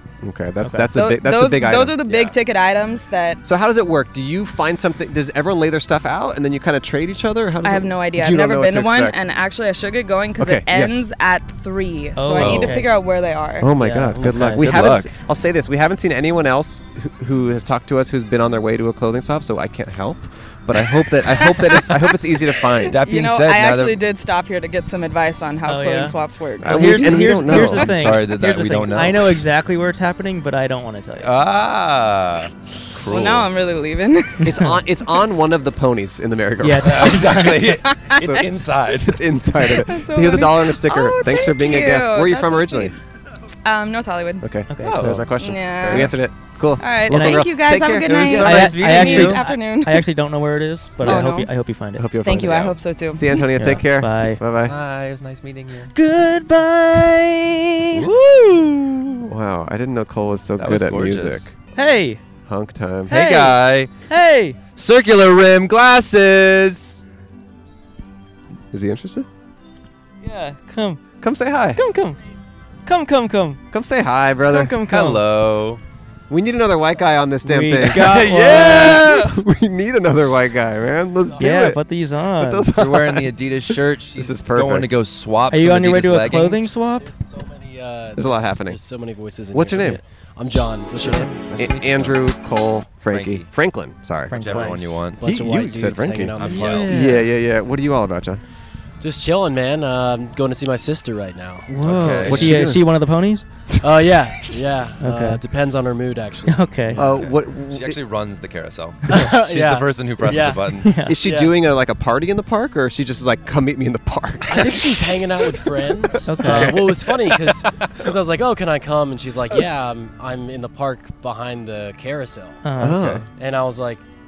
Okay, that's that's a tho- big that's those a big those item. are the big Yeah. ticket items that So how does it work? Do you find something? Does everyone lay their stuff out and then you kind of trade each other? How does I it- have no idea. You I've don't know never what been to one, expect. and actually I should get going because Okay, it yes. ends at three. so Oh. I need to Okay. figure out where they are. Oh my Yeah. God! Good Okay. luck. We Good haven't. luck. se- I'll say this: we haven't seen anyone else who, who has talked to us who's been on their way to a clothing swap, so I can't help. But I hope that I hope that it's I hope it's easy to find. That being You know, said, I now that- actually did stop here to get some advice on how Oh, clothing yeah? swaps work. I- So we- here's, and we here's, don't know. here's the I'm thing. sorry that- Here's the that we don't thing. know. Uh, I know exactly where it's happening, but I don't want to tell you. ah, cruel. well, now I'm really leaving. It's on it's on one of the ponies in the merry-go-round. yeah, it's- exactly. it's inside. It's inside of it. That's so Here's a funny. dollar and a sticker. Oh, Thanks for thank being a guest. you. Where are you That's from so originally? um, North Hollywood. Okay. Okay. That was my question. Oh. Yeah. We answered it. Cool. All right. Well, thank girl, you guys. take Have a care. good It was night. so I, nice I meeting actually, you. Afternoon. I actually don't know where it is, but Oh, I hope no. you, I hope you find it. I hope you'll Thank find you. it I out. hope so too. See you, Antonio. Take care. Bye. Bye bye. Hi, it was nice meeting you. Goodbye. Woo. Wow, I didn't know Cole was so That good was at gorgeous. music. Hey. Honk time. Hey, Hey. guy. Hey. Circular rim glasses. Is he interested? Yeah. Come. Come say hi. Come. Come. Come. Come. Come. Come say hi, brother. Come. Come. Come. Hello. We need another white guy on this damn We thing. got one. yeah. we need another white guy, man. Let's do Yeah. it. Put these on. those You're wearing the Adidas shirt. She's is Going perfect. to go swap. Are you some on your way Adidas to a leggings. Uh, clothing swap? There's so many. Uh, There's a lot happening. There's so many voices. In What's here. your name? I'm John. What's your name? Nice A- to meet you. Andrew, Cole, Frankie. Frankie. Franklin. Sorry. Frank Whichever one Price. you want. Bunch He- of white you dudes said Frankie. hanging out in the Yeah. pile. Yeah, yeah, yeah. What are you all about, John? Just chilling, man. Uh, I'm going to see my sister right now. Whoa. Okay. Is What's she she, uh, doing? is she one of the ponies? Oh yeah, yeah. Okay. Uh, depends on her mood, actually. Okay. Uh, Okay. what She actually runs the carousel. She's Yeah. the person who presses Yeah. the button. is she yeah. doing? A, like a party in the park, or is she just like come meet me in the park? I think she's hanging out with friends. Okay. Uh, well, it was funny because I was like, "Oh, can I come?" And she's like, "Yeah, I'm, I'm in the park behind the carousel." Uh, Oh. And I was like,